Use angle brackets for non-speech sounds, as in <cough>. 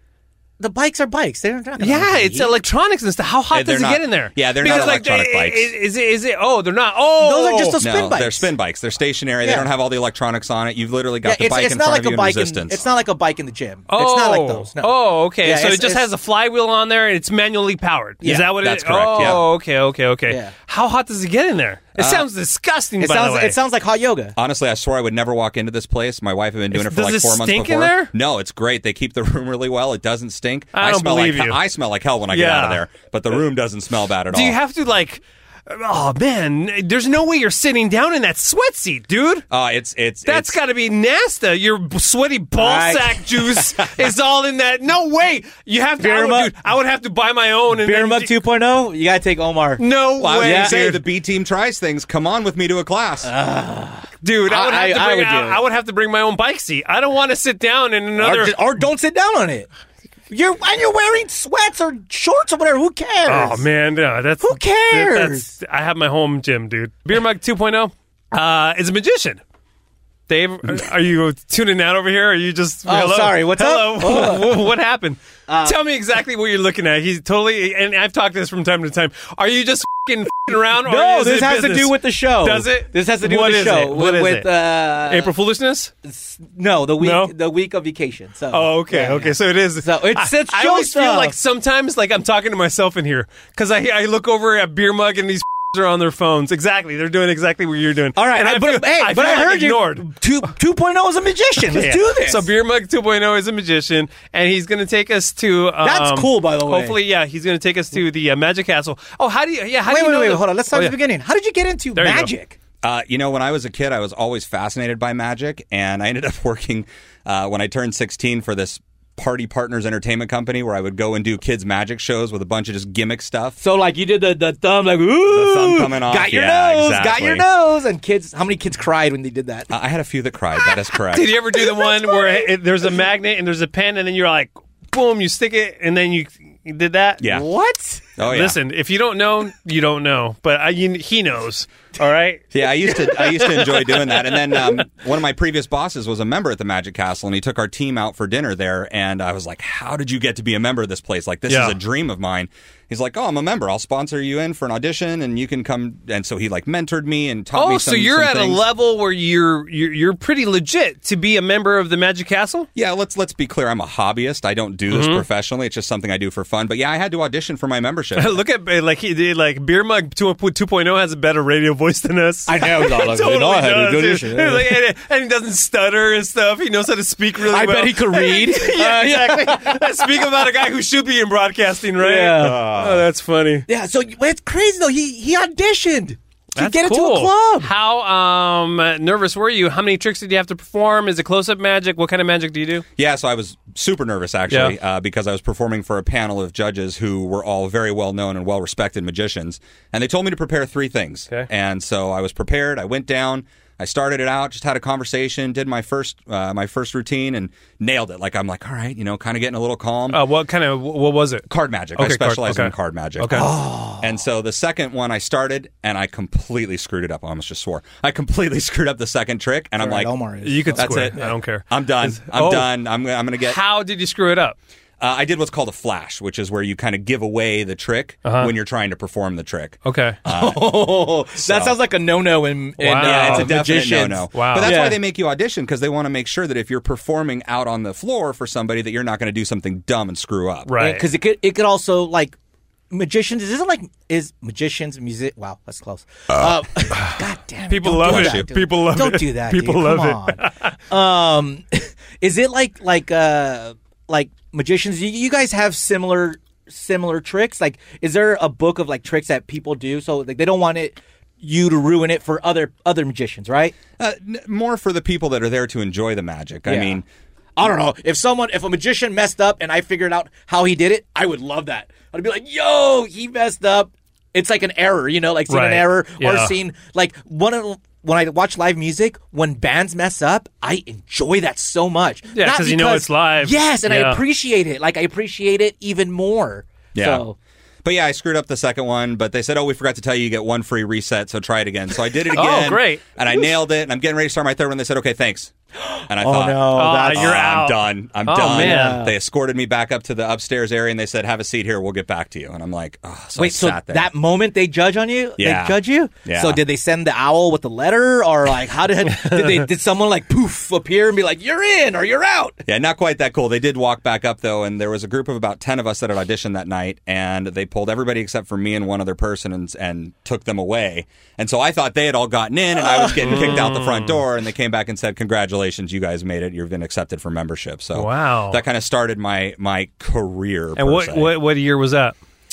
the bikes are bikes. They're not gonna Yeah, overheat. it's electronics and stuff. How hot Yeah, they're does it not- get in there? yeah, they're not because, like, electronic i- i- bikes. Is, it? Is it? Oh, they're not. Oh, Those are just a spin no, bikes. they're spin bikes. They're stationary. Yeah. They don't have all the electronics on it. You've literally Yeah, got the it's, bike it's in not front like of you a in bike. In, resistance. it's not like a bike in the gym. Oh, It's not like those. No. Oh, okay. Yeah, so it's- it just it's- has a flywheel on there and it's manually powered. Yeah, is that what that's it is? correct, Oh, yeah. okay, okay, okay. Yeah. Uh, How hot does it get in there? It sounds disgusting, It by sounds the way. it sounds like hot yoga. Honestly, I swore I would never walk into this place. My wife had been doing Is- it for does like it four months stink in before. there? No, it's great. They keep the room really well. It doesn't stink. I don't smell believe like you. I smell like hell when I get Yeah. Uh, out of there, but the room doesn't smell bad at Do all. you have to, like, oh, man, there's no way you're sitting down in that sweat seat, dude. uh, it's it's That's it's- got to be nasty. Your b- sweaty ball I- <laughs> sack juice is all in that. No way. You have to. Beer I would, mug- dude, I would have to buy my own. And Beer then mug d- 2.0. You gotta take Omar. No Well, I was way, gonna say dude. the B team tries things. Come on with me to a class. Dude, I would, I- have to I- I bring, would do I, it. I would have to bring my own bike seat. I don't want to sit down in another. Or, ju- or don't sit down on it. You're and you're wearing sweats or shorts or whatever. Who cares? oh man, no, that's Who cares? that's- I have my home gym, dude. Beer mug 2.0 uh, is a magician. Dave, are you tuning out over here? Or are you just? Oh, hello? sorry, what's hello? up? Uh, Hello, <laughs> what happened? Tell me exactly what you're looking at. He's totally, and I've talked this from time to time. Are you just fing around? or No, is this it has to Oh, business? do with the show. Does it? This has to do What with is the show. it? What with, is with, it? Uh, April Foolishness. No, the week. No? The week of vacation. So. Oh, okay, Yeah, okay. yeah. So it is. So it's- I, it's I show always feel stuff. like sometimes, like I'm talking to myself in here because I I look over at beer mug and these <laughs> are on their phones. Exactly, they're doing exactly what you're doing. All right, and I, but, feel- hey, I but feel I heard ignored. you. Two, 2.0 is a magician. <laughs> Let's Yeah. do this. So beer mug 2.0 is a magician, and he's going to take us to. Um, That's cool, by the way. Hopefully, yeah, he's going to take us to the uh, Magic Castle. Oh, how do you? Yeah, how wait, do you wait, know wait. the- Hold on. Let's start Oh, at yeah. the beginning. How did you get into There you go. magic? Uh, you know, when I was a kid, I was always fascinated by magic, and I ended up <laughs> working uh, when I turned 16 for this Party Partners Entertainment Company where I would go and do kids' magic shows with a bunch of just gimmick stuff. So like you did the, the thumb like ooh thumb coming off, got your yeah, nose got exactly. your nose and kids how many kids cried when they did that Uh, I had a few that cried. <laughs> That is <laughs> correct. Did you <laughs> ever do the one where it, there's a magnet and there's a pen, and then you're like, boom, you stick it, and then you, you did that? Yeah. what Oh, yeah. Listen, if you don't know, you don't know. But I, you, he knows. All right. Yeah, I used to I used to enjoy doing that. And <laughs> then um, one of my previous bosses was a member at the Magic Castle, and he took our team out for dinner there. And I was like, "How did you get to be a member of this place? Like, this Yeah. is a dream of mine." He's like, "Oh, I'm a member. I'll sponsor you in for an audition, and you can come." And so he like mentored me and taught me. Oh, Some, so you're some at things. a level where you're, you're you're pretty legit to be a member of the Magic Castle. Yeah, let's let's be clear. I'm a hobbyist. I don't do this Mm-hmm. professionally. It's just something I do for fun. But yeah, I had to audition for my <laughs> membership. <laughs> Look at like he did like beer mug 2, 2.0 has a better radio voice than us. I know <laughs> like, <laughs> totally does, dude. audition. He's <laughs> like- and, and he doesn't stutter and stuff. He knows how to speak really I well. bet he could read. <laughs> Uh, yeah, exactly. I speak about a guy who should be in broadcasting, right? Yeah. Oh, that's funny. yeah so well, it's crazy though he he auditioned to That's get into cool. a club How um, nervous were you? How many tricks did you have to perform? Is it close up magic? What kind of magic do you do? Yeah, so I was super nervous actually Yeah. uh, because I was performing for a panel of judges who were all very well known and well respected magicians. And they told me to prepare three things. Okay. And so I was prepared. I went down. I started it out, just had a conversation, did my first uh, my first routine, and nailed it. Like I'm like, all right, you know, kind of getting a little calm. Uh, what kind of what was it? Card magic. I Okay, card- specialize okay. in card magic. Oh. Okay. And so the second one I started, and I completely screwed it up. I almost just swore. I completely <laughs> screwed up the second trick, and I'm All right, like, Omar is- You could That's square it. it. I don't care. I'm done. I'm oh. done. I'm, I'm going to get. How did you screw it up? Uh, I did what's called a flash, which is where you kind of give away the trick when you're trying to perform the trick. Uh-huh. Okay. Uh, oh <laughs> that sounds like a no no in, in Wow. uh, Yeah, It's a Oh, definite magicians. no-no. Wow. But that's Yeah. why they make you audition because they want to make sure that if you're performing out on the floor for somebody, that you're not going to do something dumb and screw up. right. because it could it could also like magicians isn't like is magicians music wow that's close uh, <sighs> god damn it, People don't love do it. that, Bless you. dude. People love don't it. do that People dude. love Come on. um <laughs> is it like like uh like magicians you, you guys have similar similar tricks like is there a book of like tricks that people do so like they don't want it you to ruin it for other other magicians right Uh, n- more for the people that are there to enjoy the magic. I Yeah. mean, I don't know. If someone, if a magician messed up and I figured out how he did it, I would love that. I'd be like, yo, he messed up. It's like an error, you know, like seeing Right. an error Yeah. or seeing like one of when I watch live music, when bands mess up, I enjoy that so much. Yeah, Not 'cause you know because- it's live. Yes, and I Yeah. appreciate it. Like I appreciate it even more. Yeah. So, But yeah, I screwed up the second one, but they said, "Oh, we forgot to tell you, you get one free reset, so try it again." So I did <laughs> it again. Oh, great. And I nailed it. And I'm getting ready to start my third one. They said, "Okay, thanks." <gasps> And I thought, Oh, that's- you're "Oh, out. I'm done. I'm Oh, done." man. They escorted me back up to the upstairs area, and they said, "Have a seat here. We'll get back to you." And I'm like, oh, so I Wait, so sat there. that moment they judge on you? Yeah. They judge you? Yeah. So did they send the owl with the letter or like how did did they did someone like poof appear and be like you're in or you're out? Yeah, not quite that cool. They did walk back up though, and there was a group of about ten of us that had auditioned that night, and they pulled everybody except for me and one other person, and, and took them away. And so I thought they had all gotten in, and I was getting kicked out <laughs> the front door. And they came back and said, "Congratulations, you guys made it. You've been accepted for membership." So Wow. that kind of started my my career. per And what, se. what what year was that?